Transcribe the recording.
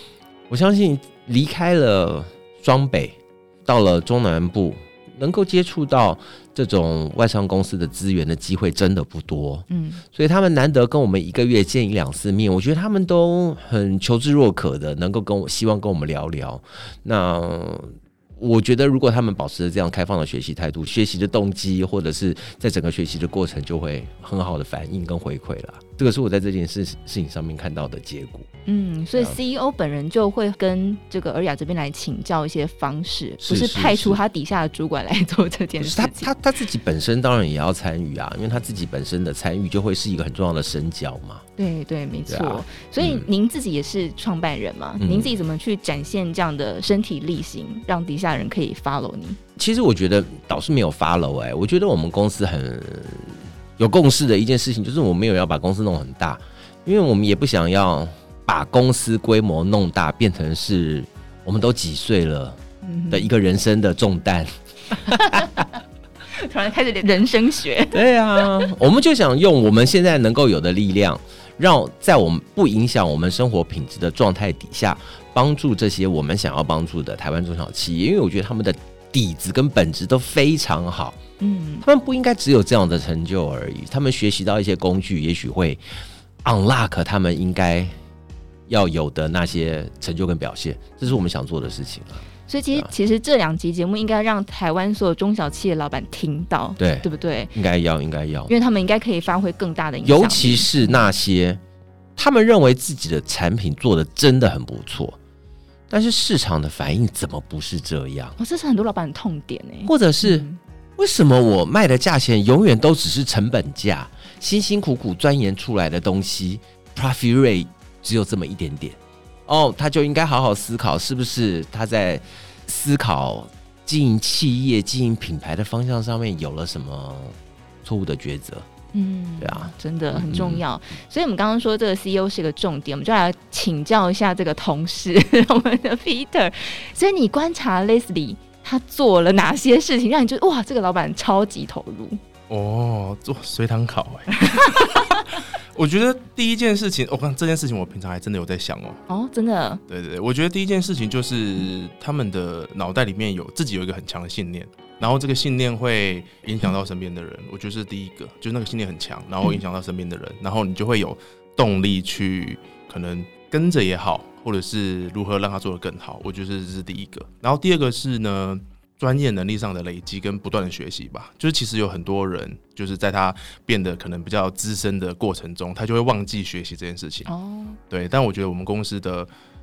我相信离开了双北，到了中南部，能够接触到这种外商公司的资源的机会真的不多，嗯，所以他们难得跟我们一个月见一两次面，我觉得他们都很求知若渴的，能够跟我希望跟我们聊聊，那。我觉得，如果他们保持着这样开放的学习态度，学习的动机，或者是在整个学习的过程，就会很好的反应跟回馈了。这个是我在这件事事情上面看到的结果。嗯，所以 CEO 本人就会跟这个尔雅这边来请教一些方式，不是派出他底下的主管来做这件事情。他他他自己本身当然也要参与啊，因为他自己本身的参与就会是一个很重要的身教嘛。对对，没错。啊、所以您自己也是创办人嘛？嗯、您自己怎么去展现这样的身体力行，让底下人可以 follow 你？其实我觉得倒是没有 follow 哎、欸，我觉得我们公司很有共识的一件事情，就是我没有要把公司弄很大，因为我们也不想要。把公司规模弄大，变成是我们都几岁了的一个人生的重担。突然开始人生学。对啊，我们就想用我们现在能够有的力量，让在我们不影响我们生活品质的状态底下，帮助这些我们想要帮助的台湾中小企业。因为我觉得他们的底子跟本质都非常好。嗯，他们不应该只有这样的成就而已。他们学习到一些工具，也许会 unlock 他们应该。要有的那些成就跟表现，这是我们想做的事情啊。所以其实，啊、其实这两集节目应该让台湾所有中小企业老板听到，对对不对？应该要，应该要，因为他们应该可以发挥更大的影响。尤其是那些他们认为自己的产品做的真的很不错，但是市场的反应怎么不是这样？哦，这是很多老板的痛点呢。或者是、嗯、为什么我卖的价钱永远都只是成本价，辛辛苦苦钻研出来的东西，profit rate。只有这么一点点哦，他就应该好好思考，是不是他在思考经营企业、经营品牌的方向上面有了什么错误的抉择？嗯，对啊，真的很重要。嗯、所以，我们刚刚说这个 CEO 是一个重点，我们就来请教一下这个同事，我们的 Peter。所以，你观察 Leslie 他做了哪些事情，让你觉得哇，这个老板超级投入？哦，做随堂考哎。我觉得第一件事情，我、哦、看这件事情，我平常还真的有在想哦。哦，真的？对对对，我觉得第一件事情就是他们的脑袋里面有自己有一个很强的信念，然后这个信念会影响到身边的人。我觉得是第一个，就是那个信念很强，然后影响到身边的人，然后你就会有动力去可能跟着也好，或者是如何让他做得更好。我觉得这是第一个。然后第二个是呢。专业能力上的累积跟不断的学习吧，就是其实有很多人，就是在他变得可能比较资深的过程中，他就会忘记学习这件事情。哦，对，但我觉得我们公司的